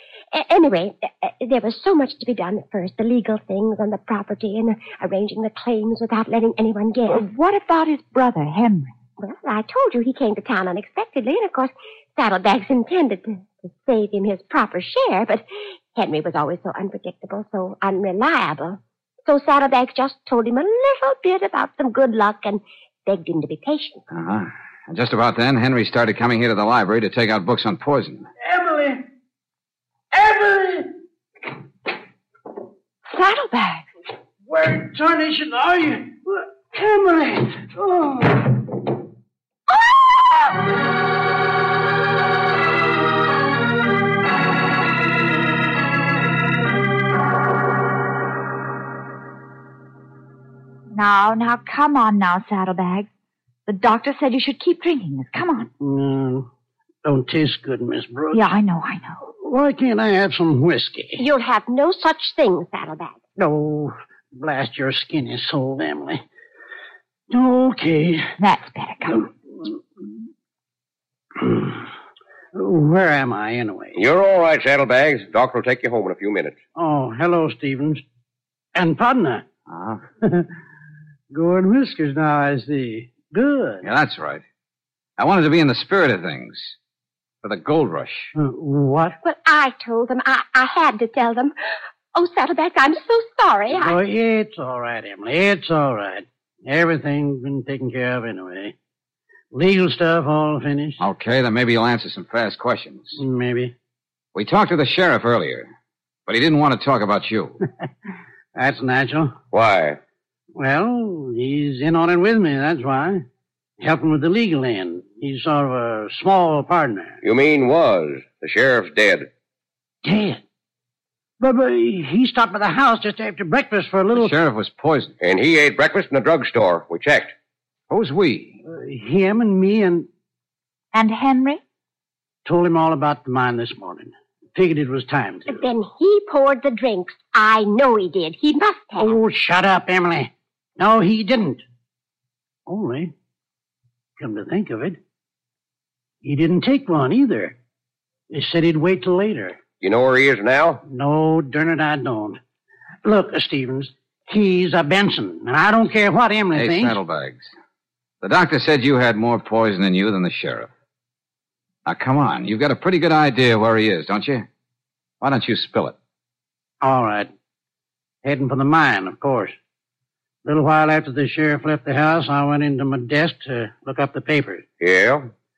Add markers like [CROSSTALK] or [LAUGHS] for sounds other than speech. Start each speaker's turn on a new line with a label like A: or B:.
A: A- anyway, uh, uh, there was so much to be done at first the legal things on the property and uh, arranging the claims without letting anyone guess.
B: Well, what about his brother, Henry?
A: Well, I told you he came to town unexpectedly, and of course, Saddlebags intended to, to save him his proper share, but Henry was always so unpredictable, so unreliable. So Saddlebags just told him a little bit about some good luck and begged him to be patient.
C: Uh huh. And just about then, Henry started coming here to the library to take out books on poison.
D: Emily! Emily!
B: Saddlebags.
D: Where in tarnation are you? Emily! Oh.
B: Now, now, come on now, Saddlebags. The doctor said you should keep drinking this. Come on.
D: No, Mm, don't taste good, Miss Brooks.
B: Yeah, I know, I know.
D: Why can't I have some whiskey?
A: You'll have no such thing, Saddlebags.
D: No, blast your skinny soul, Emily. Okay.
B: That's better.
D: Come. Where am I, anyway?
E: You're all right, Saddlebags. Doctor will take you home in a few minutes.
D: Oh, hello, Stevens. And partner.
C: Ah.
D: [LAUGHS] Good whiskers now, I see. Good.
C: Yeah, that's right. I wanted to be in the spirit of things for the gold rush.
D: Uh, what?
A: Well, I told them. I, I had to tell them. Oh, Saddlebags, I'm so sorry. I...
D: Oh, it's all right, Emily. It's all right. Everything's been taken care of anyway. Legal stuff all finished.
C: Okay, then maybe you'll answer some fast questions.
D: Maybe.
C: We talked to the sheriff earlier, but he didn't want to talk about you.
D: [LAUGHS] That's natural.
C: Why?
D: Well, he's in on it with me, that's why. Helping with the legal end. He's sort of a small partner.
E: You mean was. The sheriff's dead.
D: Dead. But, but he stopped by the house just after breakfast for a little.
C: sheriff was poisoned.
E: And he ate breakfast in a drugstore. We checked.
D: Oh,
C: Who's we?
D: Uh, Him and me and.
B: And Henry?
D: Told him all about the mine this morning. Figured it was time to.
A: Then he poured the drinks. I know he did. He must have.
D: Oh, shut up, Emily. No, he didn't. Only, come to think of it, he didn't take one either. They said he'd wait till later.
E: You know where he is now?
D: No, darn it, I don't. Look, uh, Stevens, he's a Benson, and I don't care what Emily
C: Hey,
D: thinks.
C: saddlebags. The doctor said you had more poison in you than the sheriff. Now, come on. You've got a pretty good idea where he is, don't you? Why don't you spill it?
D: All right. Heading for the mine, of course. A little while after the sheriff left the house, I went into my desk to look up the papers.
E: Yeah.